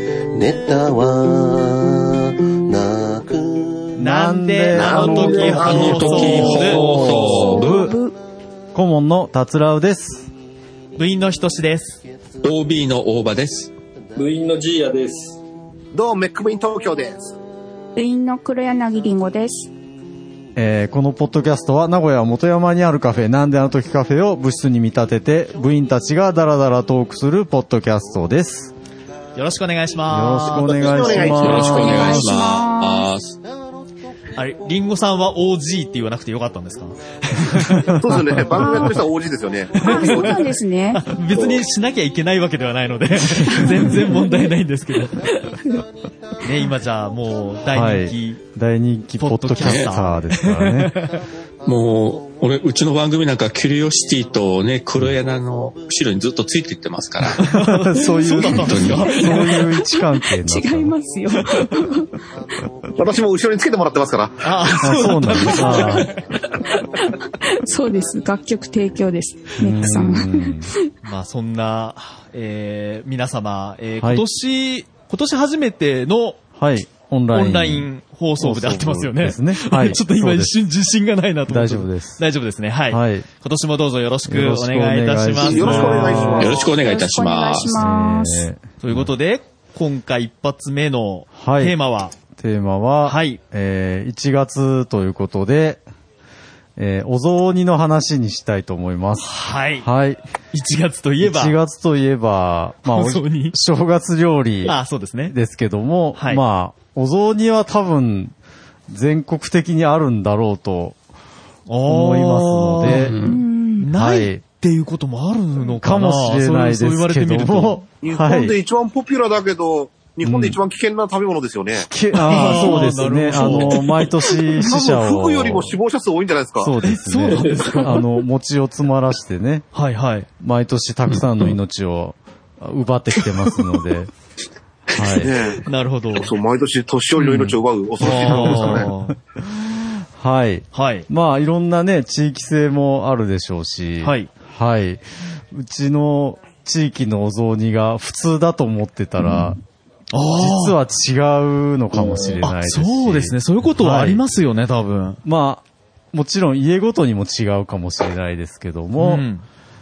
ネタはなくなんであの時放送部顧問の達郎です。部員のひとしです。 OB の大場です。部員のジーヤです。どうも、メックブイン東京です。部員の黒柳りんごです。えーこのポッドキャストは名古屋元山にあるカフェ、なんであの時カフェを部室に見立てて、部員たちがダラダラトークするポッドキャストです。よよろしくお願いしろましす。くお願いしよよまろす。しくお願いしまます。あれ、リンゴさんは OG って言わなくてよかったんですかそうですよね。番組やってる人は OG ですよね。あ、そうなんですね。別にしなきゃいけないわけではないので、 全然問題ないんですけど。ね、今じゃあもう大人大人気ポッドキャスターですから ね。もう、俺、うちの番組なんか、キュリオシティとね、黒柳の後ろにずっとついていってますから。 そういう、そうだったんそうですかいう位置関係になった違いますよ。私も後ろにつけてもらってますから。気。ああ、あそうなんですか。そうです。楽曲提供です。メックさ。うんんまあそんな、えー、皆様、えーはい今年、今年初めてのはい、オンライオン。ンライン放送部で合ってますよね。放送部ですねはい ちょっと今そう一です瞬自信がないなと思って。大丈夫です大丈夫ですね。はい。はい今年もどうぞよろしくお願いいたします。よろしくお願いしますよろしくお願いいたしまよろしくお願いしす。ます。えーということで、今回一発目のはいテーマは、テーマは、はいえー1月ということで、えーお雑煮の話にしたいと思います。はい。はい。 1月といえば、 1月といえば、まあ、おお雑煮正月料理あそうですね。ですけども、はいまあ、お雑煮は多分、全国的にあるんだろうと思いますおーので、なはいいっていうこともあるのかかなもしれないでそう言わすれてけどみるとも。、日は本でい。一番ポピュラーだけど、日本で一番危険な食べ物ですよね。けああ、そうですね。ああーなるほどの、毎年死者多分、を。服よりも死亡者数多いんじゃないですか。そうですね。あの、餅を詰まらしてね、はいはい。毎年たくさんの命を奪ってきてますの で、はい。ねなるほど。えそう、毎年年寄りの命を奪う恐ろしい食べ物ですからね。あーはい。はい。まあ、いろんなね、地域性もあるでしょうし、はい。はい。うちの地域のお雑煮が普通だと思ってたら、実は違うのかもしれないあ、ですしそうですね。そういうことはありますよね、多分。まあ、もちろん家ごとにも違うかもしれないですけども、うん